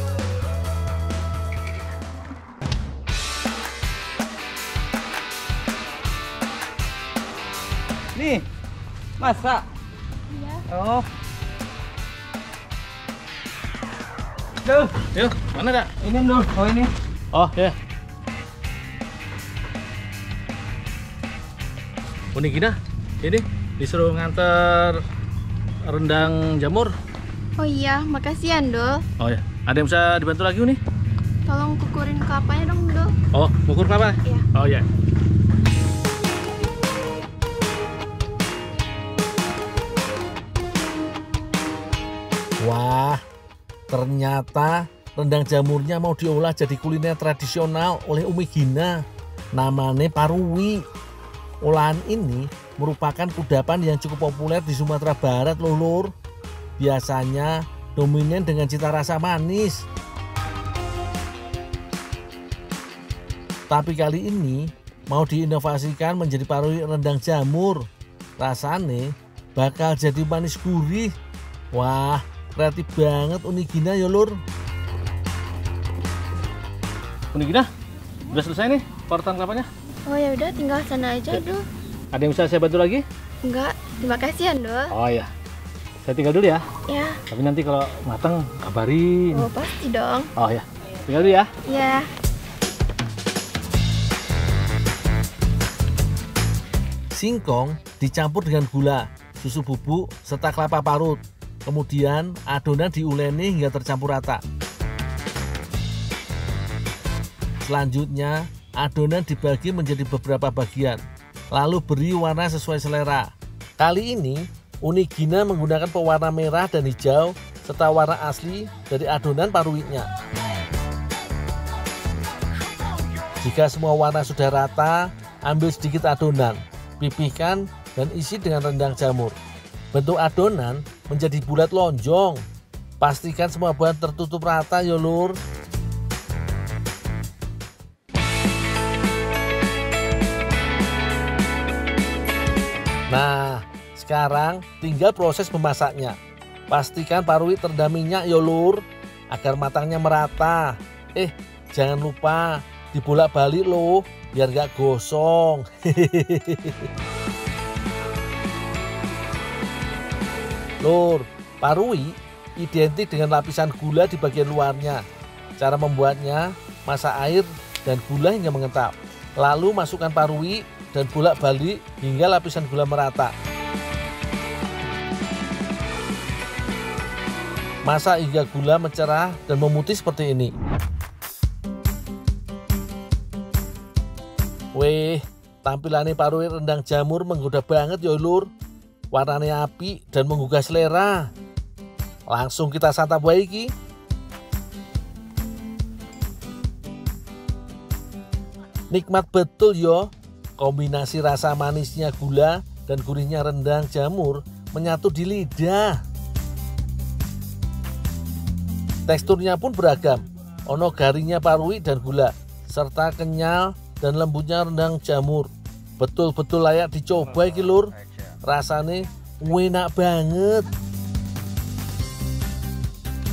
Nih, masak. Iya. Oh. Duh, Yuk, mana, Kak? ini dulu. Oh ini. Oh, ya. Unik Gina, ini disuruh nganter rendang jamur. Oh iya, makasih ya. Oh ya, ada yang bisa dibantu lagi nih? Tolong kukurin kelapanya dong, Dul. Oh, ukur kelapa? Iya. Oh iya. Wah, ternyata rendang jamurnya mau diolah jadi kuliner tradisional oleh Umi Gina. Namanya Parui. Olahan ini merupakan kudapan yang cukup populer di Sumatera Barat loh lur. Biasanya dominan dengan cita rasa manis. Tapi kali ini mau diinovasikan menjadi parui rendang jamur. Rasane bakal jadi manis gurih. Wah, kreatif banget Unigina ya lur. Unik gina? Udah selesai nih parutan kelapanya? Oh ya udah, tinggal sana aja, Dul. Ada yang bisa saya bantu lagi? Enggak, terima kasih ya, Dul. Oh iya. Saya tinggal dulu ya. Ya, Tapi nanti kalau matang kabarin. oh pasti dong. Oh ya. Tinggal dulu ya. Ya. Singkong dicampur dengan gula, susu bubuk, serta kelapa parut. Kemudian adonan diuleni hingga tercampur rata. Selanjutnya, adonan dibagi menjadi beberapa bagian, lalu beri warna sesuai selera. Kali ini, Unigina menggunakan pewarna merah dan hijau serta warna asli dari adonan paruitnya. Jika semua warna sudah rata, ambil sedikit adonan, pipihkan dan isi dengan rendang jamur. Bentuk adonan menjadi bulat lonjong. Pastikan semua bahan tertutup rata ya lur. Sekarang tinggal proses memasaknya. Pastikan parui terendam minyak ya lur, agar matangnya merata. Eh, jangan lupa dibolak-balik loh, biar gak gosong. Lur, parui identik dengan lapisan gula di bagian luarnya. Cara membuatnya, masak air dan gula hingga mengental. Lalu masukkan parui dan bolak-balik hingga lapisan gula merata. Masak hingga gula mencerah dan memutih seperti ini. Weh, tampilannya parui rendang jamur menggoda banget ya lur. Warnanya api dan menggugah selera. Langsung kita santap wae iki. Nikmat betul yo. Kombinasi rasa manisnya gula dan gurihnya rendang jamur menyatu di lidah. Teksturnya pun beragam. Ono garingnya parui dan gula serta kenyal dan lembutnya rendang jamur. Betul-betul layak dicoba iki lur. Rasane enak banget.